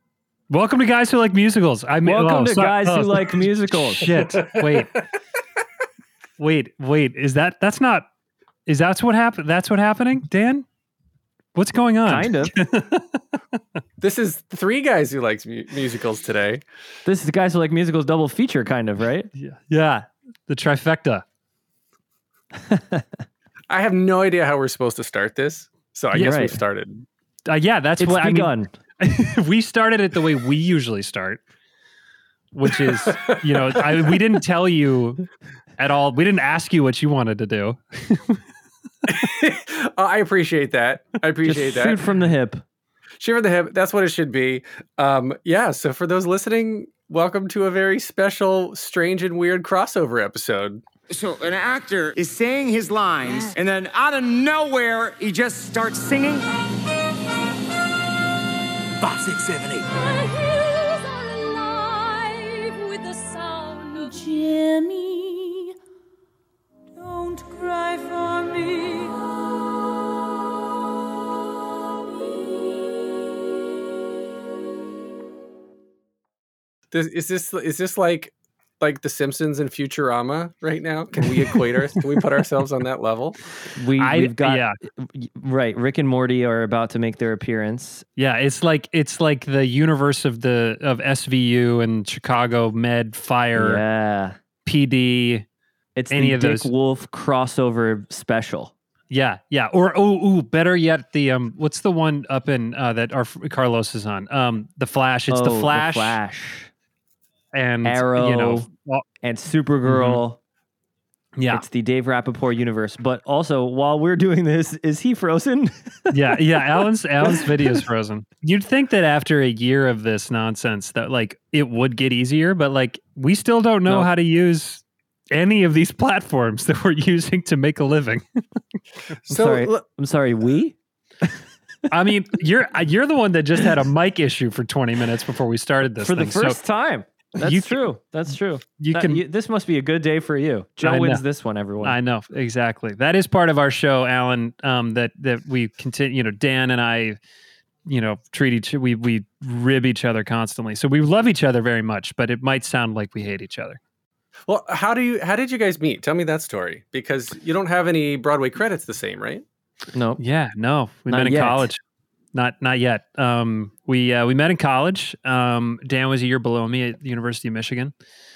Welcome to Guys Who Like Musicals. I mean, Welcome oh, to so- Guys oh, Who Like Musicals. Shit. Wait. wait. Wait. Is that? That's not. Is that's what happened? That's what happening, Dan? What's going on? Kind of. This is three guys who likes mu- musicals today. This is Guys Who Like Musicals double feature, kind of, right? Yeah. Yeah. The trifecta. I have no idea how we're supposed to start this, so I Yeah, guess right. we've started. Uh, yeah. That's It's what begun. I mean. we started it the way we usually start, which is, you know, I, we didn't tell you at all. We didn't ask you what you wanted to do. Uh, I appreciate that. I appreciate Just that. shoot from the hip. Shoot from the hip. That's what it should be. Um, yeah. So for those listening, welcome to a very special, strange, and weird crossover episode. So an actor is saying his lines, and then out of nowhere, he just starts singing. Five, six, seven, eight. The hills are alive with the sound Jimmy. Don't cry for me. This, is this is this like like The Simpsons and Futurama right now? Can we equate our? can we put ourselves on that level? We, I- we've got yeah. right. Rick and Morty are about to make their appearance. Yeah, it's like it's like the universe of the of SVU and Chicago Med Fire Yeah, PD. it's Any the of Dick those. Wolf crossover special. Yeah, yeah. Or oh, ooh, better yet, the um, what's the one up in uh, that our Carlos is on? Um, the Flash. It's Oh, the Flash, Flash, and Arrow. You know, well, Oh. and Supergirl. Mm-hmm. yeah, It's the Dave Rappaport universe. But also, while we're doing this, is he frozen? yeah, yeah. Alan's Alan's video is frozen. You'd think that after a year of this nonsense, that like it would get easier, but like we still don't know No. how to use any of these platforms that we're using to make a living. I'm So sorry. l- I'm sorry. We? I mean, you're you're the one that just had a mic issue for 20 minutes before we started this for the thing. So first time. That's you true. That's true. you That- can you- this must be a good day for you. Joe I wins know. this one, everyone. I know exactly. That is part of our show, Alan. Um, that that we continue. You know, Dan and I, you know, treat each we we rib each other constantly. So we love each other very much, but it might sound like we hate each other. Well, how do you how did you guys meet? Tell me that story because you don't have any Broadway credits the same, right? no. Yeah, no, we Not met in yet. college. Not not yet. Um, we uh, we met in college. Um, Dan was a year below me at the University of Michigan.